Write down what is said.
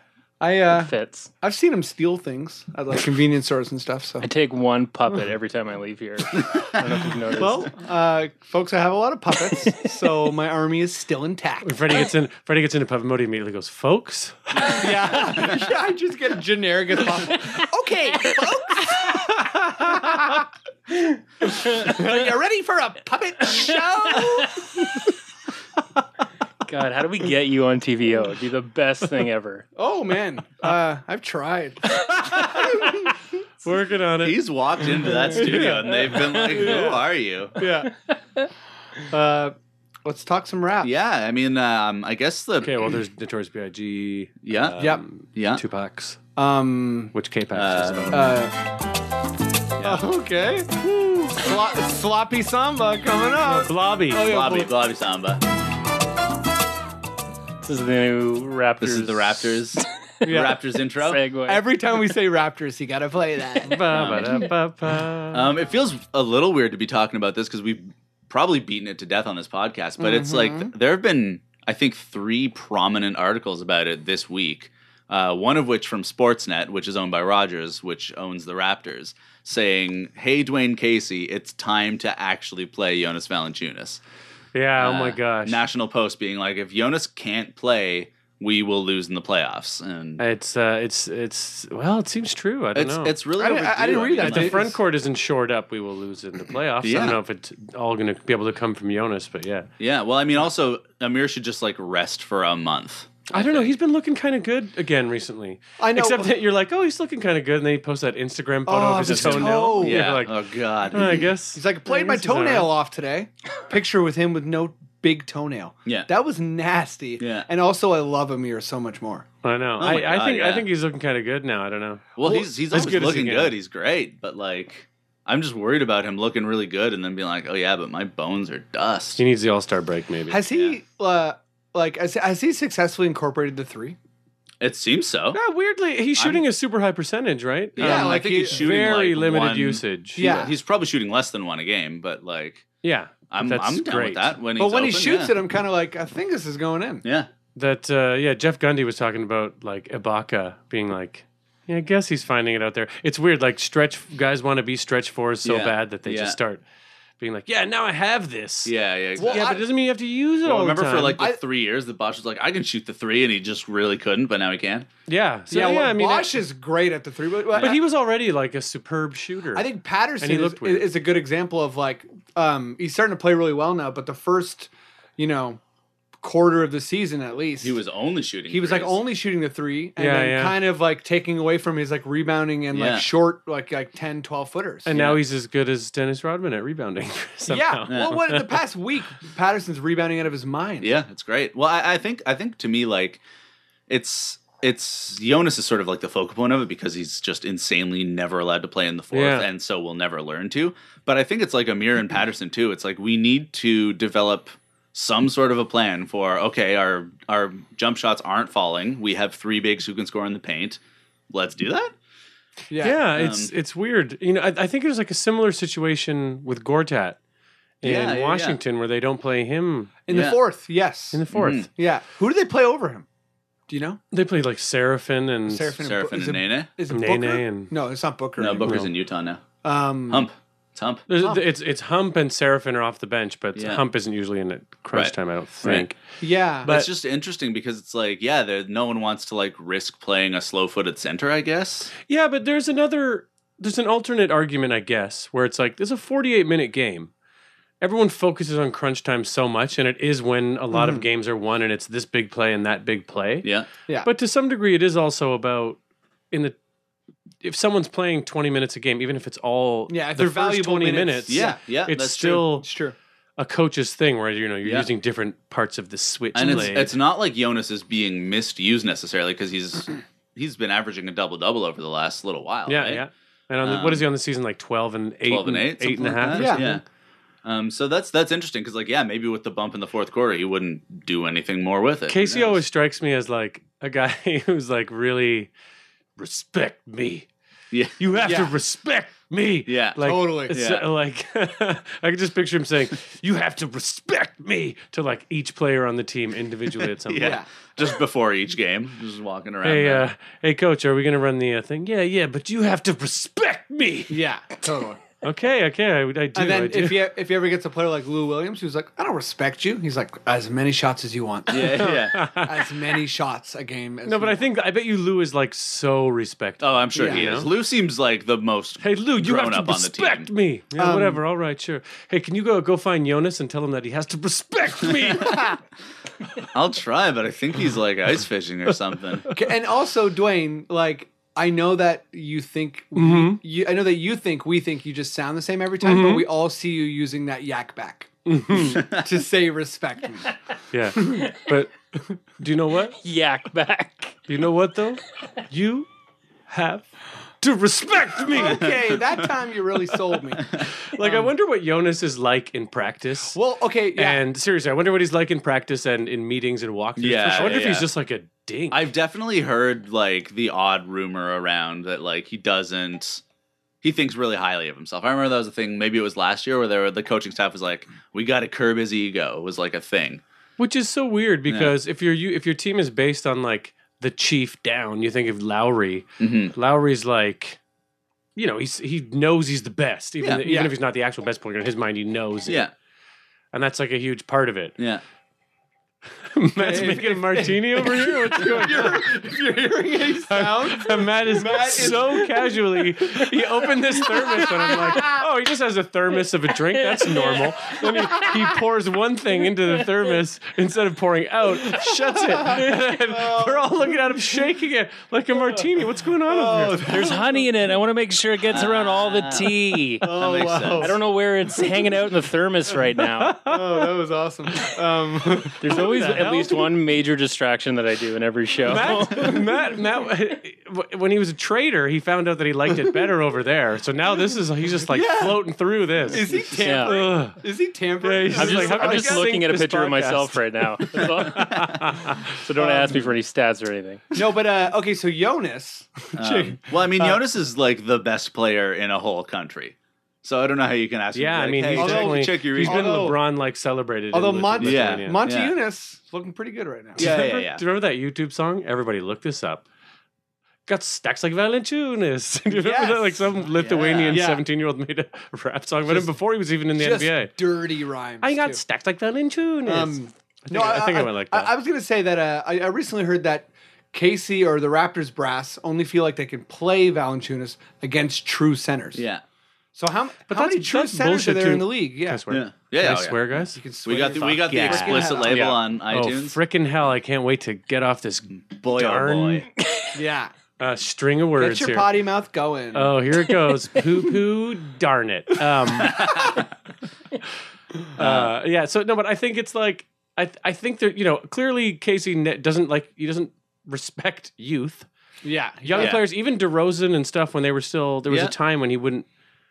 I uh, fits. I've seen him steal things at like convenience stores and stuff. So I take one puppet every time I leave here. I don't know if you've noticed. well, uh, folks, I have a lot of puppets, so my army is still intact. Freddie gets in. Freddie gets into puppet mode. He immediately goes, "Folks, yeah, yeah, I just get generic as possible. Okay, folks. Are you ready for a puppet show? God, how do we get you on TVO? It'd be the best thing ever. Oh man, uh, I've tried. working on it." he's walked into that studio and they've been like, "Who are you?" Yeah. Uh, let's talk some rap. Yeah, I mean, um, I guess the Okay, well, there's Notorious B.I.G. yeah, Yep. um, yeah. Tupac's, Um. which K-Pax is Uh, about. Uh, Okay. Slo- sloppy samba coming up. Blobby. Oh, yeah. Blobby, Blobby Samba. This is the new Raptors. This is the Raptors. Yeah. Raptors intro. segue. Every time we say Raptors, you gotta play that. Ba-ba-da-ba-ba. Um, it feels a little weird to be talking about this because we've probably beaten it to death on this podcast, but it's like th- Mm-hmm. there have been, I think, three prominent articles about it this week. Uh, one of which from Sportsnet, which is owned by Rogers, which owns the Raptors, saying, "Hey, Dwayne Casey, it's time to actually play Jonas Valanciunas." yeah. oh my Uh, gosh. National Post being like, "If Jonas can't play, we will lose in the playoffs." And it's uh, it's it's well, it seems true. I don't it's know. it's really. I didn't- I- I didn't overdue. read mean, that. like- the front court isn't shored up. We will lose in the playoffs. I Yeah. don't know if it's all going to be able to come from Jonas, but yeah. Yeah, well, I mean, also Amir should just like rest for a month. I don't know. He's been looking kind of good again recently. I know. Except that you're like, oh, he's looking kind of good, and then he posts that Instagram photo Oh, of his, the toenail. toe. You're Yeah. like, oh God. "Oh, I guess He's like, I played I my guess he's all right." toenail off today. Picture with him with no big toenail. Yeah. That was nasty. Yeah. And also, I love Amir so much more. I know. Oh my I, I God, think I yeah. think he's looking kind of good now. I don't know. well, he's he's as always good as he looking can. good. He's great, but like, I'm just worried about him looking really good and then being like, oh yeah, but my bones are dust. He needs the All Star break, maybe. Has he, uh, like, has, has he successfully incorporated the three? It seems so. Yeah, weirdly, he's shooting a super high percentage, right? Um, Yeah, I like think he- he's shooting very like, limited one- usage. Yeah. he's probably shooting less than one a game, but like, yeah. I'm That's I'm down great. with that. When But he's when he open, shoots yeah. it, I'm kind of like, I think this is going in. yeah, That uh, yeah, Jeff Gundy was talking about like Ibaka being like, yeah, I guess he's finding it out there. It's weird. Like stretch guys want to be stretch fours so Yeah. bad that they Yeah. just start being like, yeah, now I have this. yeah, yeah. Exactly. yeah, but it doesn't mean you have to use it Well, all remember the time. for like the I- three years, the Bosch was like, I can shoot the three, and he just really couldn't, but now he can. yeah, so, yeah, well, I mean, it- Bosch is great at the three, but, but he was already like a superb shooter. I think Patterson And he is, looked weird. is a good example of like um, he's starting to play really well now. But the first, you know, quarter of the season at least, He was only shooting. he was like threes. only shooting the three, and Yeah, then yeah. kind of like taking away from his like rebounding and Yeah. like short like like 10, 12 footers. and now he's as good as Dennis Rodman at rebounding. yeah, somehow. well, what the past week, Patterson's rebounding out of his mind. Yeah, it's great. Well, I, I think I think to me like it's it's Jonas is sort of like the focal point of it because he's just insanely never allowed to play in the fourth, Yeah. and so will never learn to. But I think it's like Amir and Patterson too. It's like we need to develop some sort of a plan for okay, our our jump shots aren't falling. We have three bigs who can score in the paint. Let's do that. Yeah. Yeah, um, it's it's weird. You know, I, I think there's like a similar situation with Gortat in Yeah, yeah, yeah. Washington where they don't play him In Yeah. the fourth, yes. in the 4th Mhm. yeah. Who do they play over him? Do you know? They played like Seraphin and Seraphin and, Seraphin is and it, Nene. is it Nene Booker? and- no, it's not Booker. No, Booker's No. in Utah now. Um, Hump. It's Hump. There's, It's it's Hump and Seraphin are off the bench, but Yeah. Hump isn't usually in at crunch Right. time. I don't think. Yeah. But it's just interesting because it's like, yeah, there no one wants to like risk playing a slow footed center, I guess. Yeah, but there's another there's an alternate argument, I guess, where it's like there's a 48 minute game. Everyone focuses on crunch time so much, and it is when a lot Mm-hmm. of games are won, and it's this big play and that big play. Yeah. But to some degree, it is also about in the if someone's playing 20 minutes a game, even if it's all Yeah, if the they're first valuable 20 minutes, minutes, Yeah. Yeah. it's that's true. still it's true. a coach's thing where you know you're Yeah. using different parts of the switch and it's, blade. it's not like Jonas is being misused necessarily because he's he's been averaging a double double over the last little while. yeah, right? yeah. And on the, what is he on the season like 12 and 8 12 and eight, eight and a something half? like or that. something? yeah. Um, so that's that's interesting because like yeah, maybe with the bump in the fourth quarter, he wouldn't do anything more with it. Who Casey knows? always strikes me as like a guy who's like really respect me. Yeah. You have to Yeah. respect me. Yeah. Like, Totally. it's, Yeah. uh, like I can just picture him saying, "You have to respect me" to like each player on the team individually at some yeah. point. just before each game, just walking around. Hey, uh, hey, coach, are we gonna run the uh, thing? Yeah, yeah, but you have to respect me. Yeah, totally. Okay, okay, I, I do. and I then do. if you if you ever gets a player like Lou Williams, who's like, I don't respect you. He's like, as many shots as you want. yeah, yeah. as many shots a game. As no, but you I think I bet you Lou is like so respectful. Oh, I'm sure Yeah. he You is. know? Lou seems like the most Hey Lou, you have grown to up on the team. respect me. Yeah, Um, whatever. All right, sure. Hey, can you go go find Jonas and tell him that he has to respect me? I'll try, but I think he's like ice fishing or something. Okay, and also Dwayne, like I know that you think we, Mhm. you, I know that you think we think you just sound the same every time, Mm-hmm. but we all see you using that yak back to say respect me. yeah, but do you know what? Yak back. Do you know what though? You have to respect me. Okay, that time you really sold me. Like I wonder what Jonas is like in practice. Well, okay, yeah. And seriously, I wonder what he's like in practice and in meetings and walkthroughs. Yeah, I wonder yeah, if he's yeah. just like a dink. I've definitely heard like the odd rumor around that like he doesn't he thinks really highly of himself. I remember that was a thing. Maybe it was last year where there were, the coaching staff was like, "We got to curb his ego." Was like a thing. Which is so weird because if your you, if your team is based on like the chief down, you think of Lowry. Mhm. Lowry's like, you know, he's he knows he's the best, even Yeah, th- yeah. even if he's not the actual best player in his mind, he knows. it. Yeah, and that's like a huge part of it. yeah. Matt's making a martini over here. What's going on? if you're hearing any sound, And Matt is Matt is- so casually. He opened this thermos, and I'm like, "Oh, he just has a thermos of a drink. That's normal." Then he, he pours one thing into the thermos instead of pouring out, shuts it. And we're all looking at him, shaking it like a martini. What's going on Oh, over here? There's honey in it. I want to make sure it gets around all Ah. the tea. Oh, That makes sense. I don't know where it's hanging out in the thermos right now. oh, that was awesome. Um, There's always the hell? at least one major distraction that I do in every show. Matt, Matt, Matt, when he was a trader, he found out that he liked it better over there. So now this is, he's just like Yeah. floating through this. is he Yeah. tampering? Is he Yeah, tampering? he's I'm It's just, like, how I'm can just I looking sync at a this picture of myself podcast? right now. That's all. so don't ask me for any stats or anything. no, but uh, okay. So Jonas, Um, well, I mean, Uh, Jonas is like the best player in a whole country, so I don't know how you can ask. him to be Yeah, I like, mean, hey, he's check- definitely check your he's ego. been Although- LeBron like celebrated. in although Lit- Monty- Yeah. Lithuania. Monty Yeah. Eunice, is looking pretty good right now. Yeah, do, you yeah, remember, yeah. do you remember that YouTube song? Everybody looked this up. Got stacks like Valanciunas. do you remember Yes. that? Like some Lithuanian Yeah. seventeen-year-old made a rap song about him Just- before he was even in the Just NBA. dirty rhymes. I got too. stacks like Valanciunas. Um, I think, I, think I went like that. I, was gonna say that uh, I, I recently heard that Casey or the Raptors brass only feel like they can play Valanciunas against true centers. Yeah, So how, But how that's- many true that's centers are bullshit, there in too. the league? Can I Yeah. swear. yeah, Can yeah. I oh, yeah. swear, guys. We got the we got the yeah. explicit Yeah. label Yeah. on Oh, iTunes. frickin' hell! I can't wait to get off this boy, darn oh boy. Yeah. uh, string of words Get your here. potty mouth going. Oh, here it goes. poo poo, darn it. Um, uh, yeah. So no, but I think it's like I I think that you know clearly Casey ne- doesn't like he doesn't respect youth. Yeah. Young Yeah. players, even DeRozan and stuff, when they were still, there was Yeah. a time when he wouldn't,